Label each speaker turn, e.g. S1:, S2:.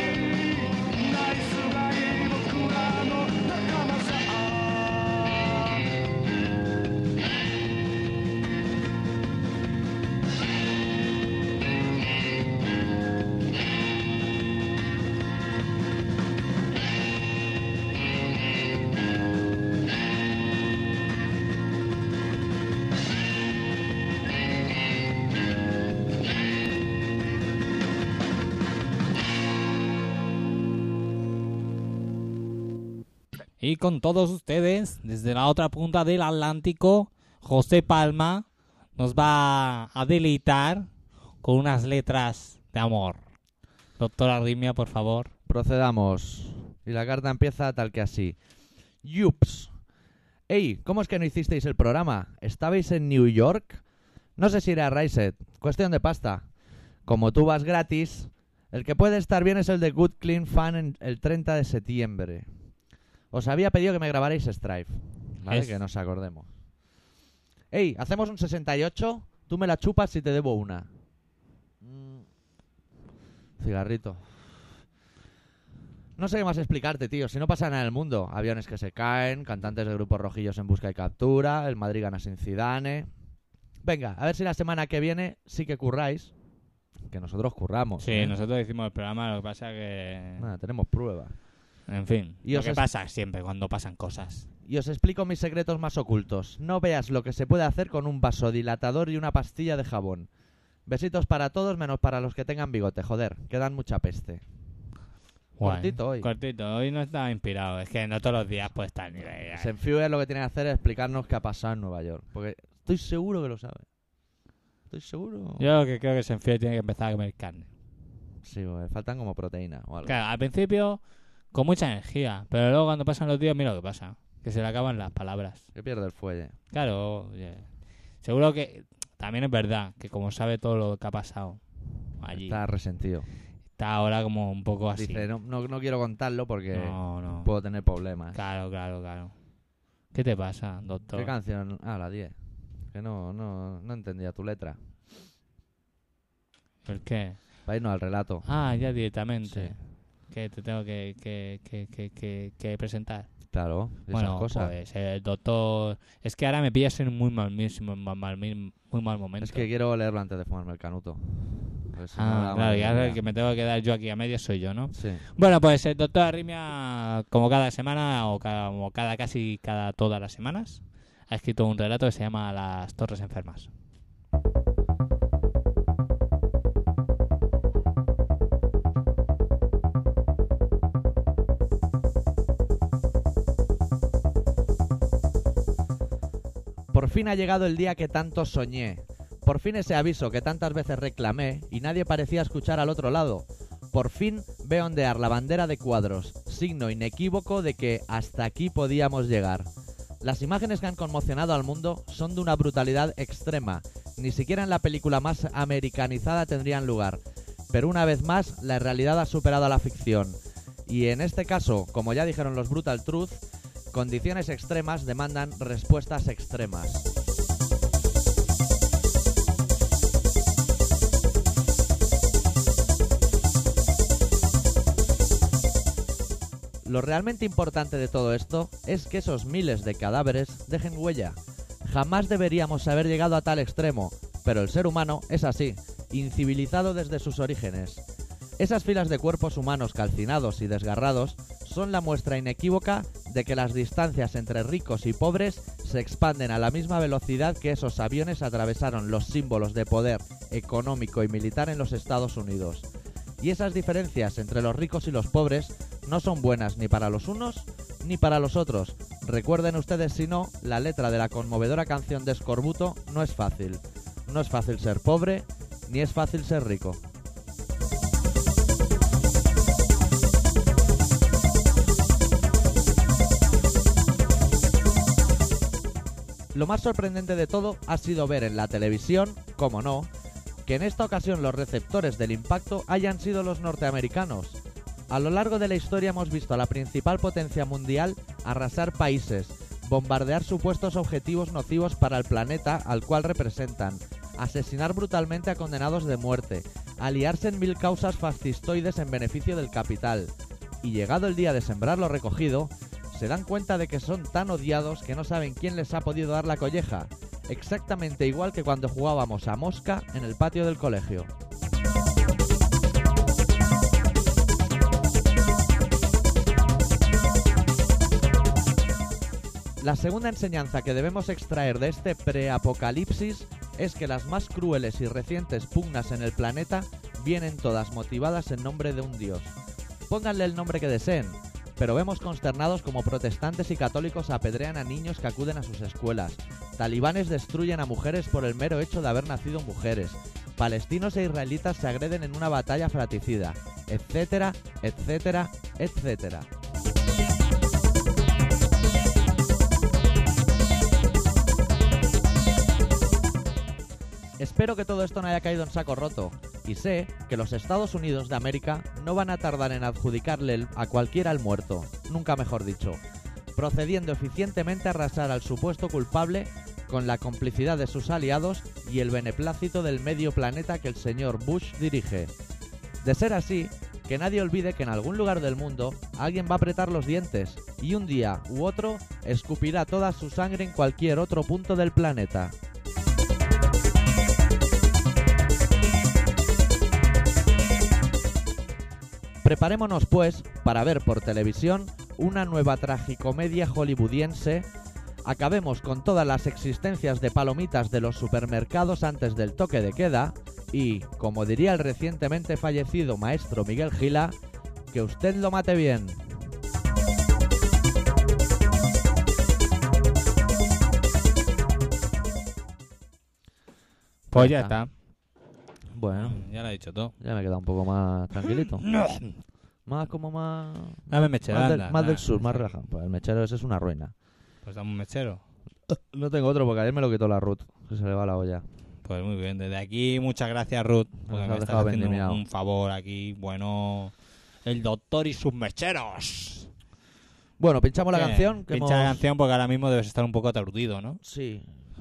S1: 「ナイスダイブ僕らの仲間さ」
S2: Y con todos ustedes, desde la otra punta del Atlántico, José Palma nos va a deleitar con unas letras de amor. Doctora Rimia, por favor.
S3: Procedamos. Y la carta empieza tal que así. Yups. Ey, ¿cómo es que no hicisteis el programa? ¿Estabais en New York? No sé si iré a Riset. Cuestión de pasta. Como tú vas gratis, el que puede estar bien es el de Good Clean Fan en- el 30 de septiembre. Os había pedido que me grabarais Strife. ¿Vale?
S2: Es-
S3: Que nos acordemos. Ey, ¿hacemos un 68? Tú me la chupas si te debo una. Mm. Cigarrito. No sé qué más explicarte, tío. Si no pasa nada en el mundo. Aviones que se caen, cantantes de grupos rojillos en busca y captura, el Madrid gana sin Zidane. Venga, a ver si la semana que viene sí que curráis. Que nosotros curramos.
S2: Sí,
S3: ¿eh?
S2: nosotros hicimos el programa, lo que pasa que...
S3: Nada, tenemos pruebas.
S2: En fin,
S3: Y
S2: lo
S3: os
S2: que
S3: es-
S2: pasa siempre cuando pasan cosas.
S3: Y os explico mis secretos más ocultos. No veas lo que se puede hacer con un vasodilatador y una pastilla de jabón. Besitos para todos, menos para los que tengan bigote. Joder, que dan mucha peste.
S2: Guay.
S3: Cortito hoy.
S2: Cortito, hoy no estaba inspirado. Es que no todos los días puede estar al nivel. ya.
S3: Senfuer lo que tiene que hacer es explicarnos qué ha pasado en Nueva York. Porque estoy seguro que lo sabe. Estoy seguro.
S2: Yo lo que creo que Senfío tiene que empezar a comer carne.
S3: Sí, me faltan como proteína o algo.
S2: Claro, al principio con mucha energía, pero luego cuando pasan los días, mira lo que pasa. Que se le acaban las palabras.
S3: Que pierde el fuelle.
S2: Claro, oye. seguro que también es verdad que como sabe todo lo que ha pasado allí,
S3: Está
S2: está,
S3: resentido.
S2: ahora como un poco así.
S3: Dice, no, no, no quiero contarlo porque
S2: no, no.
S3: puedo tener problemas.
S2: Claro, claro, claro. ¿Qué te pasa, doctor?
S3: ¿Qué canción? Ah, la 10. Que no, no, no entendía tu letra.
S2: ¿Por qué?
S3: Para irnos al relato.
S2: Ah, ya directamente. Que te tengo que, que, que, que, que- que presentar.
S3: Claro, y esas
S2: bueno,
S3: cosas.
S2: pues el doctor. Es que ahora me pillas en un muy mal, mis- muy mal, mal- muy mal momento.
S3: es que quiero leerlo antes de fumarme el canuto. Porque si no,
S2: Ah,
S3: la
S2: claro, y
S3: madre
S2: ahora
S3: mía.
S2: el que me tengo que quedar yo aquí a medias soy yo, ¿no?
S3: Sí.
S2: Bueno, pues el doctor Arrimia, como cada semana, o cada, como cada casi cada todas las semanas, ha escrito un relato que se llama Las Torres Enfermas.
S3: Por fin ha llegado el día que tanto soñé. Por fin ese aviso que tantas veces reclamé y nadie parecía escuchar al otro lado. Por fin veo ondear la bandera de cuadros, signo inequívoco de que hasta aquí podíamos llegar. Las imágenes que han conmocionado al mundo son de una brutalidad extrema. Ni siquiera en la película más americanizada tendrían lugar. Pero una vez más, la realidad ha superado a la ficción. Y en este caso, como ya dijeron los Brutal Truth, Condiciones extremas demandan respuestas extremas. Lo realmente importante de todo esto es que esos miles de cadáveres dejen huella. Jamás deberíamos haber llegado a tal extremo, pero el ser humano es así, incivilizado desde sus orígenes. Esas filas de cuerpos humanos calcinados y desgarrados son la muestra inequívoca de que las distancias entre ricos y pobres se expanden a la misma velocidad que esos aviones atravesaron los símbolos de poder económico y militar en los Estados Unidos. Y esas diferencias entre los ricos y los pobres no son buenas ni para los unos ni para los otros. Recuerden ustedes, si no, la letra de la conmovedora canción de Escorbuto no es fácil. No es fácil ser pobre, ni es fácil ser rico. Lo más sorprendente de todo ha sido ver en la televisión, como no, que en esta ocasión los receptores del impacto hayan sido los norteamericanos. A lo largo de la historia hemos visto a la principal potencia mundial arrasar países, bombardear supuestos objetivos nocivos para el planeta al cual representan, asesinar brutalmente a condenados de muerte, aliarse en mil causas fascistoides en beneficio del capital. Y llegado el día de sembrar lo recogido, se dan cuenta de que son tan odiados que no saben quién les ha podido dar la colleja. Exactamente igual que cuando jugábamos a mosca en el patio del colegio. La segunda enseñanza que debemos extraer de este preapocalipsis es que las más crueles y recientes pugnas en el planeta vienen todas motivadas en nombre de un dios. Pónganle el nombre que deseen, pero vemos consternados como protestantes y católicos apedrean a niños que acuden a sus escuelas, talibanes destruyen a mujeres por el mero hecho de haber nacido mujeres, palestinos e israelitas se agreden en una batalla fratricida, etcétera, etcétera, etcétera. Espero que todo esto no haya caído en saco roto, y sé que los Estados Unidos de América no van a tardar en adjudicarle el- a cualquiera el muerto, nunca mejor dicho, procediendo eficientemente a arrasar al supuesto culpable con la complicidad de sus aliados y el beneplácito del medio planeta que el señor Bush dirige. De ser así, que nadie olvide que en algún lugar del mundo alguien va a apretar los dientes y un día u otro escupirá toda su sangre en cualquier otro punto del planeta. Preparémonos pues para ver por televisión una nueva tragicomedia hollywoodiense. Acabemos con todas las existencias de palomitas de los supermercados antes del toque de queda y, como diría el recientemente fallecido maestro Miguel Gila, que usted lo mate bien.
S2: Pues
S3: Ya
S2: ya está.
S3: Bueno,
S2: Ya lo he dicho todo.
S3: ya me he quedado un poco más tranquilito. Más como más...
S2: Dame mechero.
S3: más del,
S2: anda,
S3: más
S2: anda.
S3: del sur, más relajado. Pues el mechero ese es una ruina.
S2: Pues dame un mechero.
S3: No tengo otro porque ayer me lo quitó la Ruth. que se le va la olla.
S2: Pues muy bien, desde aquí muchas gracias Ruth, porque
S3: has
S2: me estás
S3: dejado
S2: haciendo un,
S3: vendimiado.
S2: un favor aquí, bueno, el doctor y sus mecheros.
S3: Bueno, pinchamos la
S2: Bien,
S3: canción. que
S2: Eh, pincha
S3: hemos-
S2: la canción porque ahora mismo debes estar un poco aturdido, ¿no?
S3: Sí.